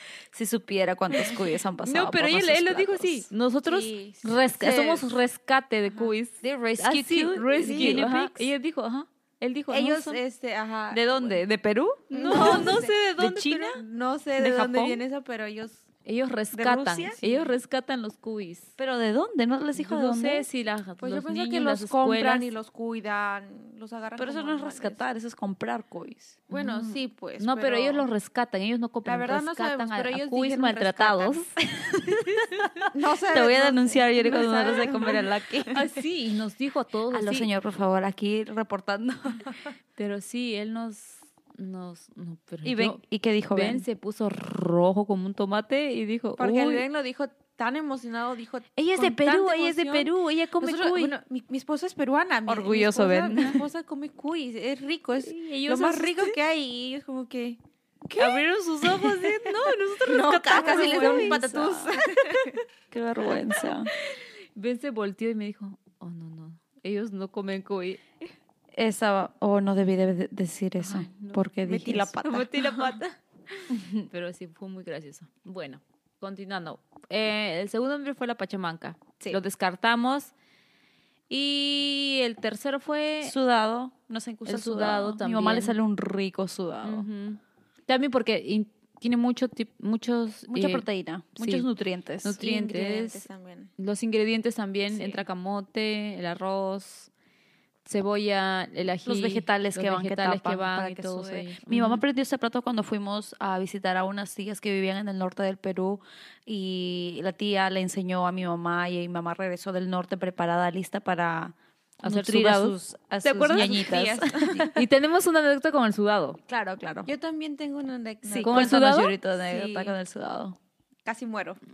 Si supiera cuántos cuyes han pasado. no, pero por él, nuestros él lo dijo así, platos. nosotros Sí, resca- se- somos rescate de cubis. They rescue Así, cute rescue, guinea ajá. pigs. Y él dijo, ajá. Él dijo, no, Ellos, son- este, ajá. ¿De dónde? ¿De Perú? No, No, no no sé. sé de dónde. pero- pero China? No sé de, ¿De dónde Japón? viene eso, pero ellos. Ellos rescatan. Rusia? Ellos rescatan los cubis. ¿Pero de dónde? ¿No les dijo no de dónde? sé si las, Pues los yo pienso niños, que los las compran escuelas- y los cuidan, los agarran. Pero eso como no es animales. rescatar, eso es comprar cuyes. Bueno, Mm. sí, pues. No, pero, ellos los rescatan, ellos no compran, verdad no rescatan sabemos, pero a, a ellos cubis dijeron maltratados. No sé. Te voy a no sé. denunciar, yo No cuando no sabe. de comer el aquí. Así, y nos dijo a todos. Aló, así. señor, por favor, aquí reportando. Pero sí, él nos... nos no, pero ¿Y, yo- ben, ¿y qué dijo Ben Ben? se puso rojo como un tomate y dijo, Porque "Uy, el Ben lo dijo tan emocionado, dijo. ella es de con tanta Perú, ella es de emoción. Perú, ella come Nosotros- cuy. bueno, mi, mi esposa es peruana. mi- mi Orgulloso, esposa- Ben. Mi esposa come cuy, es rico, es Y lo ellos más así- rico que hay. Y ellos como que... abrieron sus ojos y no, nosotros No, rescatamos casi les da los un cubis". patatús. Ah, Qué vergüenza. Ben se volteó y me dijo, oh no, no, ellos no comen cuy. Esa, oh, no debí de de- decir eso. Ay, no, Porque dije Metí la eso? pata. Metí la pata. Pero sí, fue muy gracioso. Bueno, continuando. Eh, el segundo nombre fue la Pachamanca. Sí. Lo descartamos. Y el tercero fue... Sudado, no se gusta El sudado Mi mamá le también. sale un rico sudado. Ujú. También porque in- tiene mucho tip- muchos... Mucha eh, proteína, sí. muchos nutrientes. Nutri- Nutrientes. Ingredientes también. Los ingredientes también. Sí. Entra camote, el arroz, cebolla, el ají. los vegetales los que van, vegetales que tapan, van para y que todo sude. eso. Mi mamá Ujú. aprendió ese plato cuando fuimos a visitar a unas tías que vivían en el norte del Perú y la tía le enseñó a mi mamá y mi mamá regresó del norte preparada, lista para Hacer nutrir a sudados. sus, a ¿Te sus acuerdas? ñañitas. Y tenemos una anécdota con el sudado. claro, claro. Yo también tengo una anécdota. Sí, ¿Con con el el sudado? Sí. con el sudado. Casi muero.